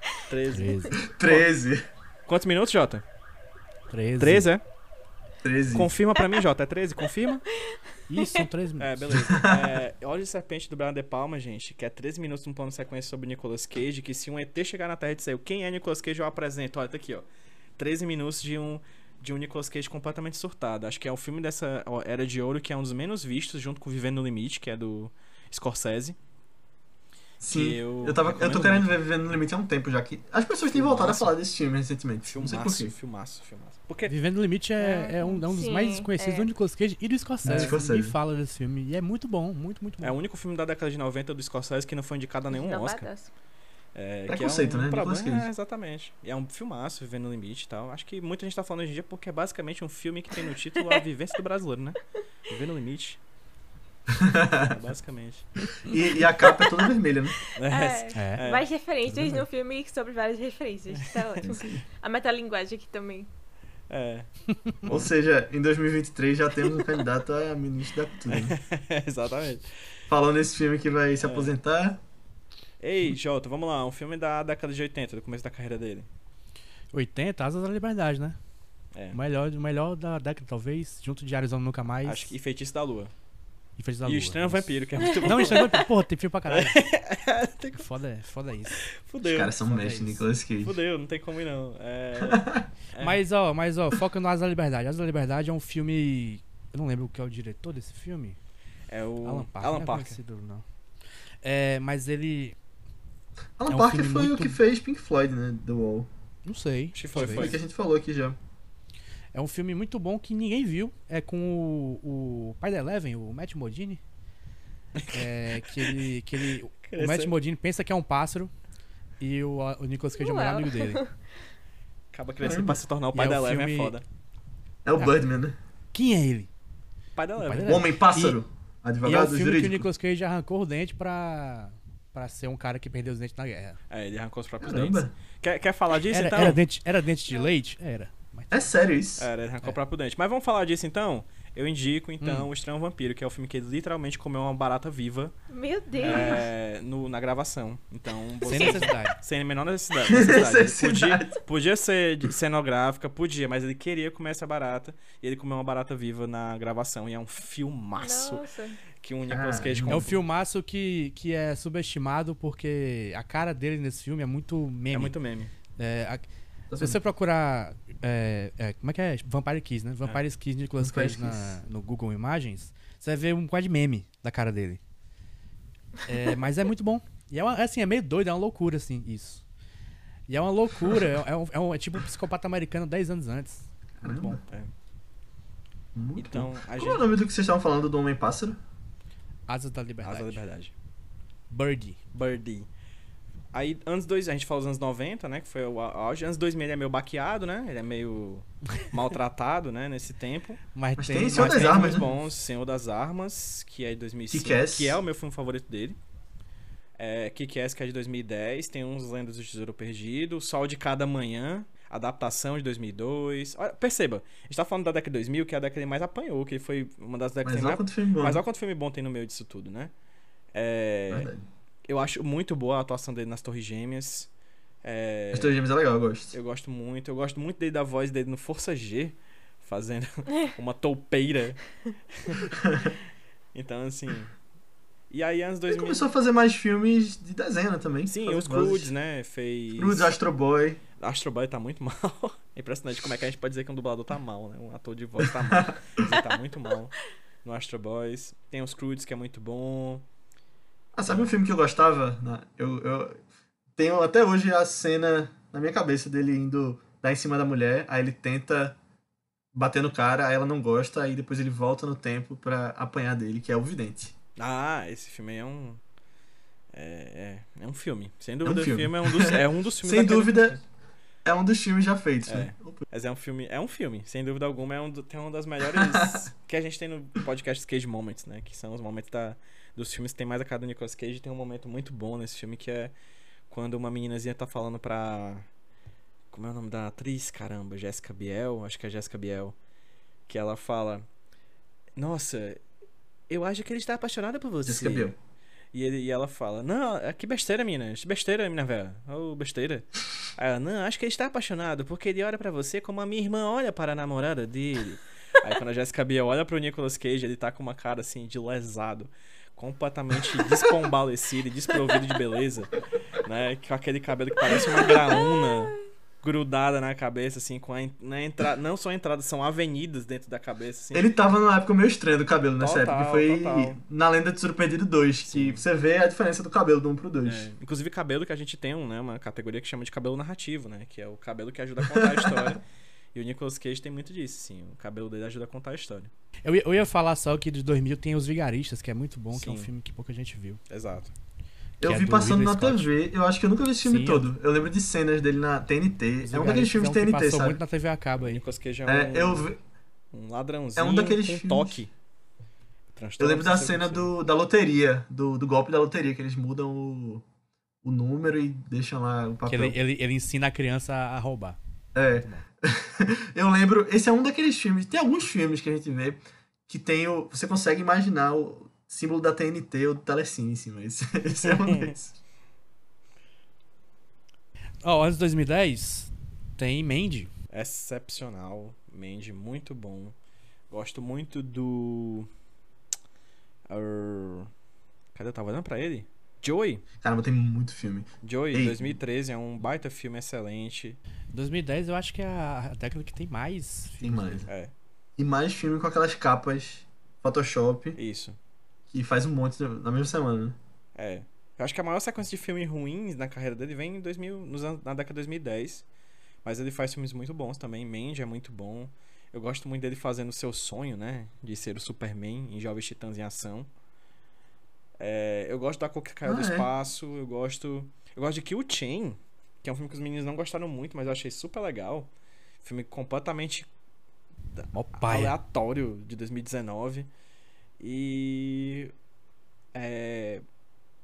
13. 13. 13. Quantos minutos, Jota? 13. 13, é? 13. Confirma pra mim, Jota, é 13? Confirma? Isso, são 13 É, minutos. beleza. É, Olhos de Serpente do Brian De Palma, gente, que é 13 minutos num plano de sequência sobre o Nicolas Cage, que se um ET chegar na Terra e disser quem é Nicolas Cage, eu apresento. Olha, tá aqui, ó. 13 minutos de um, de um Nicolas Cage completamente surtado. Acho que é o filme dessa ó, Era de Ouro que é um dos menos vistos, junto com Vivendo no Limite, que é do Scorsese. Sim. que eu Eu, tava, eu tô recomendo querendo muito. ver Vivendo no Limite há um tempo já que. As pessoas têm voltado a Filmaço. falar desse filme recentemente. Não sei por Filmaço, quê. filmaço, filmaço. Porque Vivendo no Limite é, é um, é um dos Sim, mais desconhecidos é. do Nicolas Cage e do Scorsese. É, Scorsese. Ninguém fala desse filme. E é muito bom, muito, muito bom. é o único filme da década de 90 do Scorsese que não foi indicado a nenhum Dá um Oscar. badaço. É, Preconceito, que é um né? Nicolas Problema, Cage. é, exatamente. E é um filmaço, Vivendo no Limite e tal. Acho que muita gente tá falando hoje em dia porque é basicamente um filme que tem no título A Vivência do Brasileiro, né? Vivendo no Limite. É, basicamente. E, e a capa é toda vermelha, né? É. É. É. Mais referências Tudo bem. no filme sobre várias referências. Tá ótimo. A metalinguagem aqui também. é, Ou seja, em 2023 já temos um candidato a ministro da cultura. né? exatamente. Falando nesse filme que vai se É. aposentar. Ei, Jota, vamos lá. Um filme da década de 80, do começo da carreira dele. 80, Asas da Liberdade, né? É. O melhor, o melhor da década, talvez. Junto de Arizona Nunca Mais. Acho que E Feitiço da Lua. E Frente da e Lua. o Estranho Nossa. Vampiro, que é muito bom. Não, Estranho Vampiro. Porra, tem filme pra caralho. Foda, é- foda isso. Os Fudeu. caras são só mestres, dez. Nicolas Cage. Fudeu, não tem como ir não. É, É. Mas, ó, mas, ó, foca no Asa da Liberdade. Asa da Liberdade é um filme. Eu não lembro o que é o diretor desse filme. é o Alan Parker. não é conhecido, não. É, mas ele. Alan É um Parker filme foi o muito- que fez Pink Floyd, né? The Wall. Não sei. Acho que foi, Foi foi. o que a gente falou aqui já. É um filme muito bom que ninguém viu. É com o, o pai da Eleven, o Matt Modini. É, que ele, que ele, o Matt Modini pensa que é um pássaro e o, o Nicolas Cage é o melhor Uau. amigo dele. Acaba crescendo pra se tornar o E pai é da um Eleven, é filme- foda. É o Ah. Birdman, né? Quem é ele? Pai da Eleven. da O Homem-Pássaro. E é o Advogado filme que o jurídico. Nicolas Cage arrancou o dente pra, pra ser um cara que perdeu os dentes na guerra. É, ele arrancou os próprios Caramba. dentes. Quer, quer falar disso Era, então? era dente, era dente de leite? Era. Mas É sério isso? Era, ele arrancou É. o próprio dente. Mas vamos falar disso então? Eu indico então Hum. O Estranho Vampiro, que é o filme que ele literalmente comeu uma barata viva Meu Deus. é, no, na gravação. Então, você. sem necessidade. Sem a menor necessidade. necessidade. é Ele Necessidade. é Podia, podia ser de- cenográfica, podia, mas ele queria comer essa barata. E ele comeu uma barata viva na gravação. E é um filmaço Nossa. que o Nicolas Cage Caramba. É comprou. um filmaço que, que é subestimado porque a cara dele nesse filme é muito meme. É muito meme. É, a- Tá se vendo? você procurar. é, é, como é que é? Vampire Kiss, né? Vampire Kiss Nicolas Vampire Cage na, Kiss. no Google Imagens, você vai ver um quadro de meme da cara dele. É, mas é muito bom. E é, uma- é assim, é meio doido, é uma loucura, assim, isso. E é uma loucura, é, é um, é um- é tipo um psicopata americano 10 anos antes. Muito bom. Caramba, É. muito Então, a Qual é o gente. nome do que vocês estavam falando do Homem-Pássaro? Asas da Asa Liberdade. da liberdade. Birdie. Birdie. Aí, anos dois, a gente fala dos anos 90, né? Que foi o au- auge. Anos 2000 ele é meio baqueado, né? Ele é meio maltratado, né? Nesse tempo. Mas, Mas tem. tem mas- Senhor das tem Armas, filmes né? bons. Senhor das Armas, que é de 2005. Kick-Ass. Que é o meu filme favorito dele. É, Kick-Ass, que é de 2010. Tem uns Lendas do Tesouro Perdido. Sol de Cada Manhã. Adaptação de 2002. Olha, perceba, a gente tá falando da década de 2000, que é a década que mais apanhou, que foi uma das décadas Mas olha que mais... quanto filme bom. Mas olha quanto filme bom tem no meio disso tudo, né? É... Verdade. Eu acho muito boa a atuação dele nas Torres Gêmeas. É, As Torres Gêmeas é legal, eu gosto. eu gosto muito. Eu gosto muito dele da voz dele no Força G, fazendo uma toupeira. então, assim. E aí, anos Ele 2000. começou a fazer mais filmes de desenho né, também. Sim, Fazer os vozes. Croods, né? Fez. Croods, Astro Boy. Astro Boy tá muito mal. É impressionante como é que a gente pode dizer que um dublador tá mal, né? Um ator de voz tá mal. Ele tá muito mal no Astro Boys. Tem os Croods, que é muito bom. Ah, sabe um filme que eu gostava? Na- Eu, eu tenho até hoje a cena na minha cabeça dele indo dar em cima da mulher, aí ele tenta bater no cara, aí ela não gosta, aí depois ele volta no tempo pra apanhar dele, que é o Vidente. Ah, esse filme aí é um. É, é, é um filme. Sem um dúvida, o filme. filme é um dos, é um dos filmes Sem da Academia. dúvida, é um dos filmes já feitos, né? Mas é um filme, é um filme, sem dúvida alguma, é um, do- tem uma das melhores que a gente tem no podcast Cage Moments, né? Que são os momentos da, dos filmes que tem mais a cara do Nicolas Cage. Tem um momento muito bom nesse filme que é quando uma meninazinha tá falando pra. Como é o nome da atriz? Caramba, Jéssica Biel, acho que é Jéssica Biel. Que ela fala: Nossa, eu acho que ele está apaixonado por você. Jessica Biel. E, ele, e ela fala, não, é que besteira, mina. isso é Besteira, mina velha. Ô, besteira. Aí ela, não, acho que ele está apaixonado, porque ele olha pra você como a minha irmã olha para a namorada dele. Aí quando a Jessica Biel olha pro Nicolas Cage, ele tá com uma cara assim de lesado. Completamente descombalecido e desprovido de beleza. Né? Com aquele cabelo que parece uma graúna grudada na cabeça, assim, com a en- na entrada. Não só a entrada, são avenidas dentro da cabeça, assim. Ele tava numa época meio estranha do cabelo nessa Total, época, que foi total. na Lenda de Surpreendido 2, que você vê a diferença do cabelo do 1 pro 2. É, inclusive cabelo que a gente tem, um, né, uma categoria que chama de cabelo narrativo, né, que é o cabelo que ajuda a contar a história. E o Nicolas Cage tem muito disso, sim. O cabelo dele ajuda a contar a história. Eu, ia- eu ia falar só que de 2000 tem Os Vigaristas, que é muito bom, que é um Sim. filme que pouca gente viu. Exato. Eu que é vi do passando Ridley na Scott. TV, eu acho que eu nunca vi esse filme Sim, todo. Eu lembro de cenas dele na TNT. Os É um daqueles Vigaristas filmes é um que TNT, passou sabe? muito na TV a cabo O aí. Nicolas Cage é um, É, eu, vi- um ladrãozinho é um daqueles com filmes- toque. eu Transtorno lembro da obsessivo cena compulsivo. do, da loteria, do, do golpe da loteria, que eles mudam o, o número e deixam lá o Que papel. ele, ele, ele ensina a criança a a roubar. É. eu lembro, esse é um daqueles filmes. Tem alguns filmes que a gente vê que tem o. Você consegue imaginar o símbolo da TNT ou do Telecine em cima. Esse, esse é um desses. Ó, anos 2010 tem Mandy. Excepcional. Mandy, muito bom. Gosto muito do... Arr. Cadê? Eu tava olhando pra ele? Joey. Caramba, tem muito filme. Joey, Ei. 2013, é um baita filme excelente. 2010 eu acho que é a a década que tem mais. Tem mais. É, E mais filme com aquelas capas Photoshop isso. que faz um monte na mesma semana, né? É. Eu acho que a maior sequência de filmes ruins na carreira dele vem em 2000, nos anos, na década de 2010. Mas ele faz filmes muito bons também. Mandy é muito bom. Eu gosto muito dele fazendo o seu sonho, né? De ser o Superman em Jovens Titãs em Ação. É, eu gosto da Coca Caiu do Ah, é? Espaço. Eu gosto. Eu gosto de Kill Chain, que é um filme que os meninos não gostaram muito, mas eu achei super legal. Filme completamente Mó Ah, paia. aleatório de 2019. E. É.